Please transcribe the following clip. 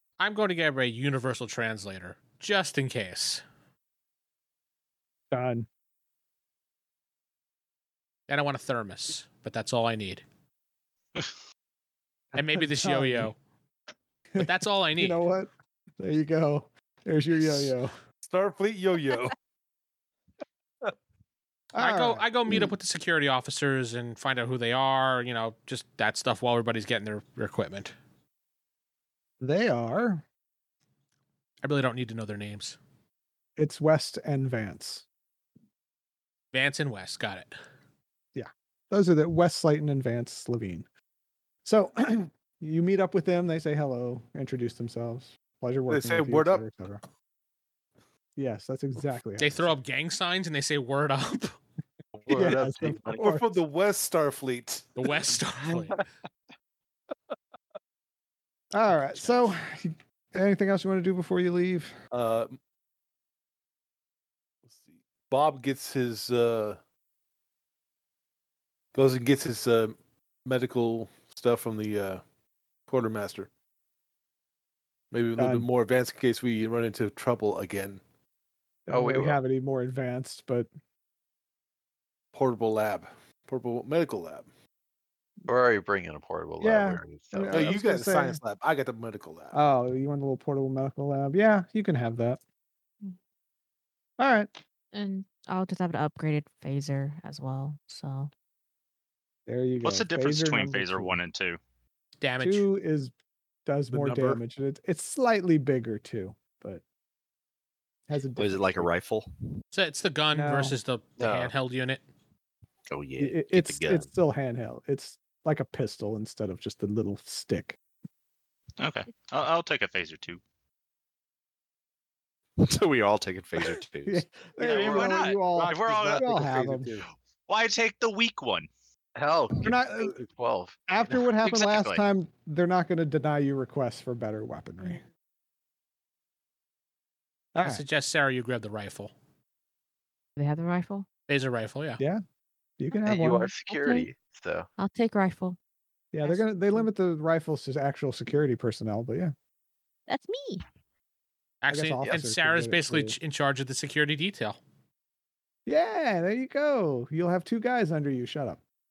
I'm going to get a universal translator just in case, Done. and I want a thermos, but that's all I need, and maybe this Done. yo-yo. But that's all I need. You know what? There you go. There's your yo-yo. Starfleet yo-yo. I go Alright. Mm. I go meet up with the security officers and find out who they are. You know, just that stuff while everybody's getting their, their equipment. They are. I really don't need to know their names. It's West and Vance. Vance and West, got it. those are the West Slayton and Vance Levine. So you meet up with them. They say hello, introduce themselves. Pleasure working. say, with you, "Word et up." cetera, et cetera. Yes, that's exactly. how They they throw say up gang signs and they say "Word up." it. Word up, Yes, Team of Money. We're course. from the West Starfleet. The West Starfleet. All right. So, anything else you want to do before you leave? Uh, let's see. Bob gets his uh, goes and gets his uh, medical stuff from the uh, quartermaster. Maybe a little Done. bit more advanced in case we run into trouble again. I don't Oh, we really will. have any more advanced, but Portable lab, portable medical lab. We're already bringing a portable Yeah, library. I mean, So No, I you was got gonna the science lab. I got the medical lab. oh, you want a little portable medical lab? Yeah, you can have that. All right. And I'll just have an upgraded phaser as well. So There you go. What's the difference between number phaser two. one and two? Damage. Two is does The more number. damage. and It's it's slightly bigger too, but has Was a. it different like a shape. rifle? So it's the gun No. versus the, the No. handheld unit. Oh yeah. I- i- get the it's gun. it's still handheld. It's like a pistol instead of just a little stick. Okay, I'll, I'll take a phaser two. so we all taking phaser twos. There Yeah, you why go, not? You all, If we're all- you all have them. Why take the weak one? Hell, They're not, uh, twelve. after what happened last Exactly. time, they're not going to deny you requests for better weaponry. All I right. suggest Sarah you grab the rifle. Do they have the rifle? Laser rifle, yeah. You can have And you one. are security, so I'll take rifle. Yeah, they're Yes. gonna they limit the rifles to actual security personnel, but yeah. That's me. guess Actually, and officers could Sarah's get it basically too. ch- in charge of the security detail. Yeah, there you go. You'll have two guys under you. Shut up.